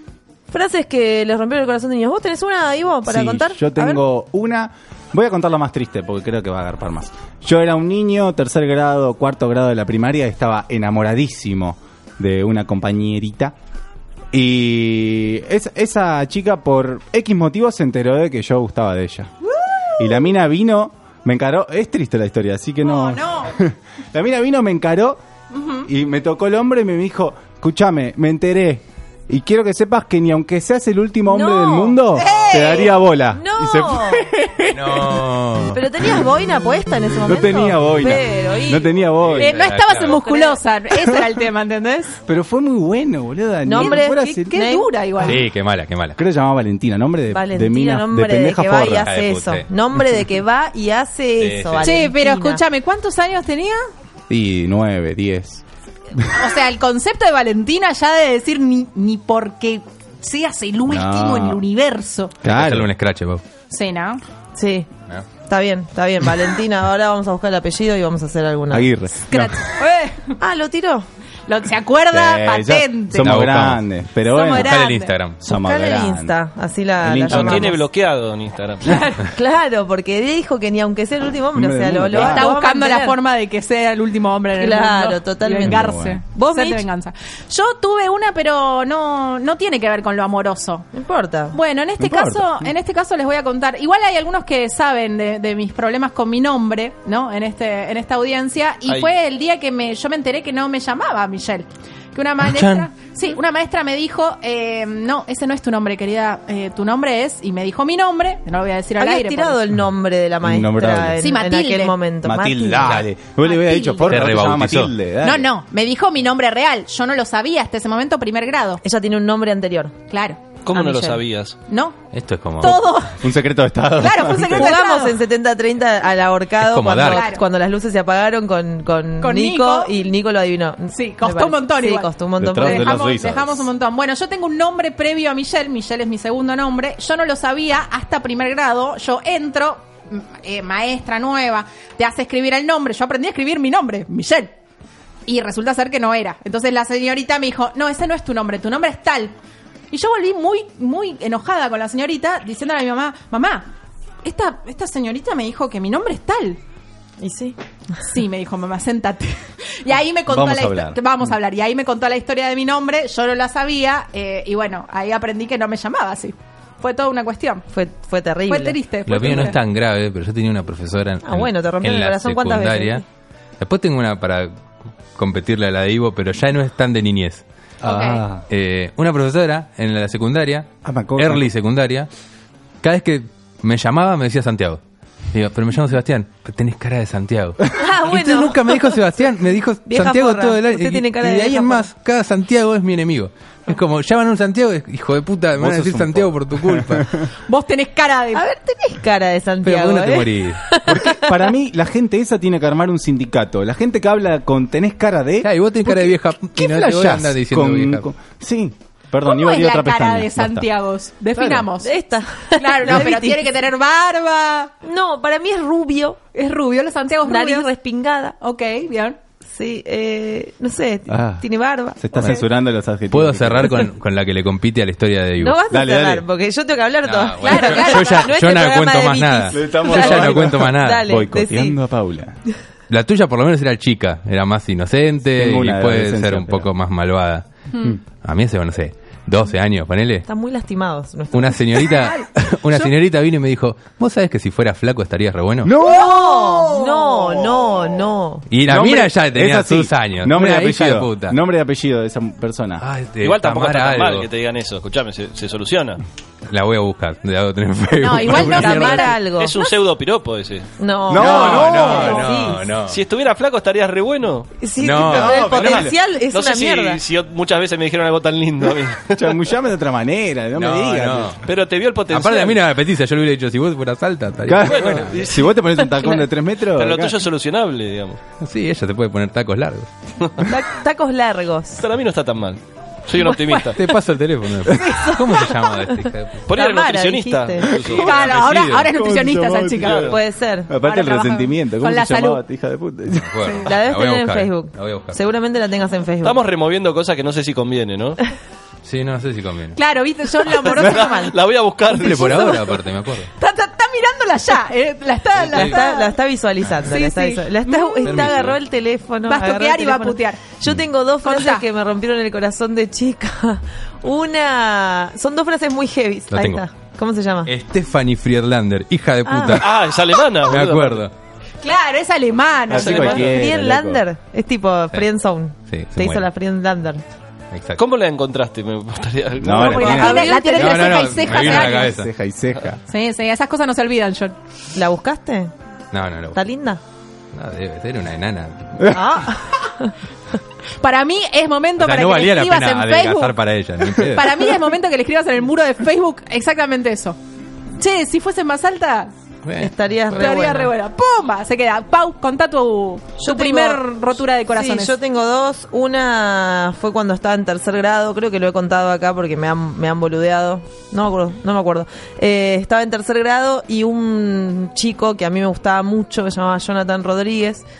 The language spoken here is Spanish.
Frases que les rompieron el corazón de niños. ¿Vos tenés una, Ivo, para Sí, contar? A Yo ver. tengo una. Voy a contar la más triste porque creo que va a agarpar más. Yo era un niño, tercer grado, cuarto grado de la primaria, y estaba enamoradísimo de una compañerita. Y es- esa chica, por X motivo, se enteró de que yo gustaba de ella. Y la mina vino, me encaró. Es triste la historia, así que no. Oh, no. La mina vino, me encaró y me tocó el hombro y me dijo: Escúchame, me enteré. Y quiero que sepas que ni aunque seas el último hombre No. del mundo, ¡Ey! te daría bola. No. Y se fue. No. Pero tenías boina puesta en ese No momento. tenía boina. Pero, Ivo. No tenía Eh, boina. no estabas Claro. musculosa, ese era el tema, ¿entendés? Pero fue muy bueno, boludo. Daniel. Nombre, Fuera ¿qué- ser- qué Name. dura igual. Sí, qué mala, qué mala. Creo que se llamaba Valentina, nombre de, Valentina, de mina, nombre de de, pendeja que va y forra. Hija de hace eso. Eh, puta. Nombre de que va y hace eso. sí. Che, pero Valentina. escúchame, ¿cuántos años tenía? Y nueve, diez. O sea, el concepto de Valentina ya de decir ni, ni porque seas el último No. en el universo. Hacerle Claro. un scratch, Bob. Sí, ¿no? Sí, ¿No? está bien, está bien. Valentina, ahora vamos a buscar el apellido y vamos a hacer alguna. Aguirre. Crat- No. Eh, Ah, lo tiró. Lo que se acuerda, Sí, ya patente. Somos La buscamos. grandes, pero Somos bueno. grandes. Buscale el Grande. Instagram. Somos Buscale en grandes. Insta, así la, la El hincha Lo Vamos. llamamos. tiene bloqueado en Instagram. Claro, porque dijo que ni aunque sea el último hombre, o sea, lo, lo- Claro. lo Está va a buscando la mantener. forma de que sea el último hombre en el Claro, mundo. y totalmente. vengarse. Bueno. ¿Vos, Ser de Mitch? venganza. Yo tuve una, pero no, no tiene que ver con lo amoroso. No importa. Bueno, en este No importa. caso, en este caso les voy a contar. Igual hay algunos que saben de, de mis problemas con mi nombre, ¿no? En este, en esta audiencia. Y Ay. fue el día que me, yo me enteré que no me llamaba Michelle. Que una maestra, sí, una maestra me dijo, eh, no, ese no es tu nombre, querida, eh, tu nombre es, y me dijo mi nombre, no lo voy a decir al Había aire. tirado porque- el nombre de la maestra Innombrable. en, Sí, en Matilde. aquel momento. Matilde, dale. Vos le hubiera dicho, forra, Te no te llamaba rebautizó. Matilde. dale. No, no, me dijo mi nombre real, yo no lo sabía hasta ese momento, primer grado, Ella tiene un nombre anterior. claro, ¿Cómo A no lo Michelle. sabías? no, Esto es como. todo, Un secreto de Estado. claro, fue un secreto de Jugamos grado. en 70-30 al Es ahorcado como cuando, Dark. cuando las luces se apagaron con, con, Con Nico, Nico. y Nico lo adivinó. Sí, Me costó un parece. montón Sí, igual. costó un montón. Detrás porque- de la- dejamos, los Wizards. dejamos un montón. Bueno, yo tengo un nombre previo a Michelle. Michelle es mi segundo nombre. Yo no lo sabía hasta primer grado. Yo entro, m- eh, maestra nueva, te hace escribir el nombre. Yo aprendí a escribir mi nombre, Michelle. Y resulta ser que no era. Entonces la señorita me dijo, no, ese no es tu nombre, tu nombre es tal. Y yo volví muy, muy enojada con la señorita, diciéndole a mi mamá, mamá, esta, esta señorita me dijo que mi nombre es tal. Y sí. Sí, me dijo mamá, séntate. Y ahí me contó Vamos la a historia. hablar. Vamos a hablar. Y ahí me contó la historia de mi nombre, yo no la sabía, eh, y bueno, ahí aprendí que no me llamaba así. Fue toda una cuestión. Fue, fue terrible. Fue triste. fue Lo mío no triste. es tan grave, pero yo tenía una profesora en, Ah, bueno, te rompieron el en la corazón, ¿cuántas secundaria. veces? Después tengo una para competirle a la de Ivo, pero ya no es tan de niñez. Ah. Eh, una profesora en la secundaria, Ah, me acuerdo. early secundaria, cada vez que me llamaba me decía Santiago. Digo, pero me llamo Sebastián, pero tenés cara de Santiago. Ah, bueno. Entonces nunca me dijo Sebastián, me dijo Vieja Santiago forra. todo el año. Usted Y, tiene cara y de de ahí vieja en más, cada Santiago es mi enemigo. Es como, llaman a un Santiago, es, hijo de puta, me Vos van a decir sos un Santiago forra. por tu culpa. Vos tenés cara de. A ver, tenés cara de pero Santiago. vos no te ¿eh? morís. Porque para mí, la gente esa tiene que armar un sindicato. La gente que habla con tenés cara de. Ya, y vos tenés cara de vieja. ¿Qué y no te voy a flashás andar diciendo con- vieja. con- Sí, perdón, ¿Cómo iba a es ir a la otra cara pestaña. de Basta. Santiago? Definamos. Esta. Claro, no, La pero Viti. tiene que tener barba. No, para mí es rubio. Es rubio, los Santiagos Nariz rubios. respingada. Ok, bien. Sí, eh, no sé, t- Ah. tiene barba. Se está censurando los adjetivos. Puedo cerrar con, con la que le compite a la historia de Ivo. No vas Dale, a cerrar, dale. porque yo tengo que hablar No, todo. bueno, claro, yo- claro. yo ya- no es yo el no programa cuento de más Vitis. nada. Le estamos Yo ya Dale. no cuento más nada. Dale, Boicoteando a Paula. La tuya por lo menos era chica, era más inocente Tengo y una de puede adolescencia, ser un pero- poco más malvada. Hmm. A mí hace, no sé, 12 años, ponele. Están muy lastimados. nuestros- Una señorita, una señorita vino y me dijo, ¿vos sabés que si fuera flaco estarías re bueno? No, no, no, no. Y la Nombre- mira ya tenía esa sí, sus años. Nombre y Una hija apellido. de puta. Nombre y apellido de esa persona. Ay, de Igual tampoco está Tamara tan mal Este, algo. que te digan eso. Escuchame, se, se soluciona. La voy a buscar. La voy a tener en Facebook. No, igual no Una mierda. cambiar algo. Es un pseudo piropo ese. No, No, no, No, no, no. no. Si estuviera flaco estarías re bueno. Sí, No, pero el No, pero potencial no, es no una sé si- mierda. Si, yo- muchas veces me dijeron algo tan lindo a mí. Chamullame de otra manera, no, No, me digas. no. Pero te vio el potencial. Aparte, a mí no me apetece. Yo le hubiera dicho, si vos fueras alta, estaría Claro, buena. si vos te pones un tacón de 3 metros. Pero lo acá- tuyo es solucionable, digamos. Sí, ella te puede poner tacos largos. Ta- Tacos largos. Para mí no está tan mal. Soy un optimista. Te paso el teléfono. después. ¿Cómo se llama de este hija de puta? Poner al Tamara, nutricionista. dijiste. incluso. Claro, ahora, apellido. ahora es nutricionista esa Concha, chica. Puede ser. Aparte el trabaja resentimiento, ¿cómo con la se llamaba salud. tu hija de puta? No me acuerdo. La debes voy a tener en buscar, eh. Facebook. La voy a buscar. Seguramente la tengas en Facebook. Estamos removiendo cosas que no sé si conviene, ¿no? Sí, no, no sé si conviene. Claro, viste, yo lo amoroso está mal. La voy a buscar. Cumple por ahora, aparte, me acuerdo. Está, está- está mirándola ya. eh, la está, la la está, está- la está visualizando. Sí, la está, sí. visual- la está- está Permiso. agarró el teléfono. Vas a agarró el toquear y va a teléfono. putear. Yo tengo dos frases Contá. que me rompieron el corazón de chica. Una. Son dos frases muy heavy. Lo Ahí tengo. Eh, está. ¿Cómo se llama? Stephanie Friedlander, hija de Ah. puta. Ah, es alemana. me boludo. acuerdo. Claro, es alemana. Así es alemana. cualquiera. cualquiera, Friend loco. Lander. Es tipo Friend Zone. Sí, se Te hizo muere. la Friend Lander. Exacto. ¿Cómo la encontraste? Me gustaría. No, Porque Bueno, la tiene, la tiene no, entre no, no, ceja y ceja me vino hace a la años. cabeza. Ceja y ceja. Sí, sí, esas cosas no se olvidan, John. ¿La buscaste? No, no, no. ¿Está linda? No, debe ser una enana. Ah, Para mí es momento O sea, para no que le valía la escribas pena en Facebook. adelgazar para ella. ni en Eh. pedo. Para mí es momento que le escribas en el muro de Facebook exactamente eso. Che, si fuese más alta, Bueno. estarías re estaría buena. re buena. ¡Pumba! Se queda. Pau, contá tu, tu Yo tengo- primer rotura de corazones. Sí, yo tengo dos. Una fue cuando estaba en tercer grado, creo que lo he contado acá porque me han, me han boludeado. No me acuerdo, no me acuerdo. Eh, estaba en tercer grado y un chico que a mí me gustaba mucho, que se llamaba Jonathan Rodríguez.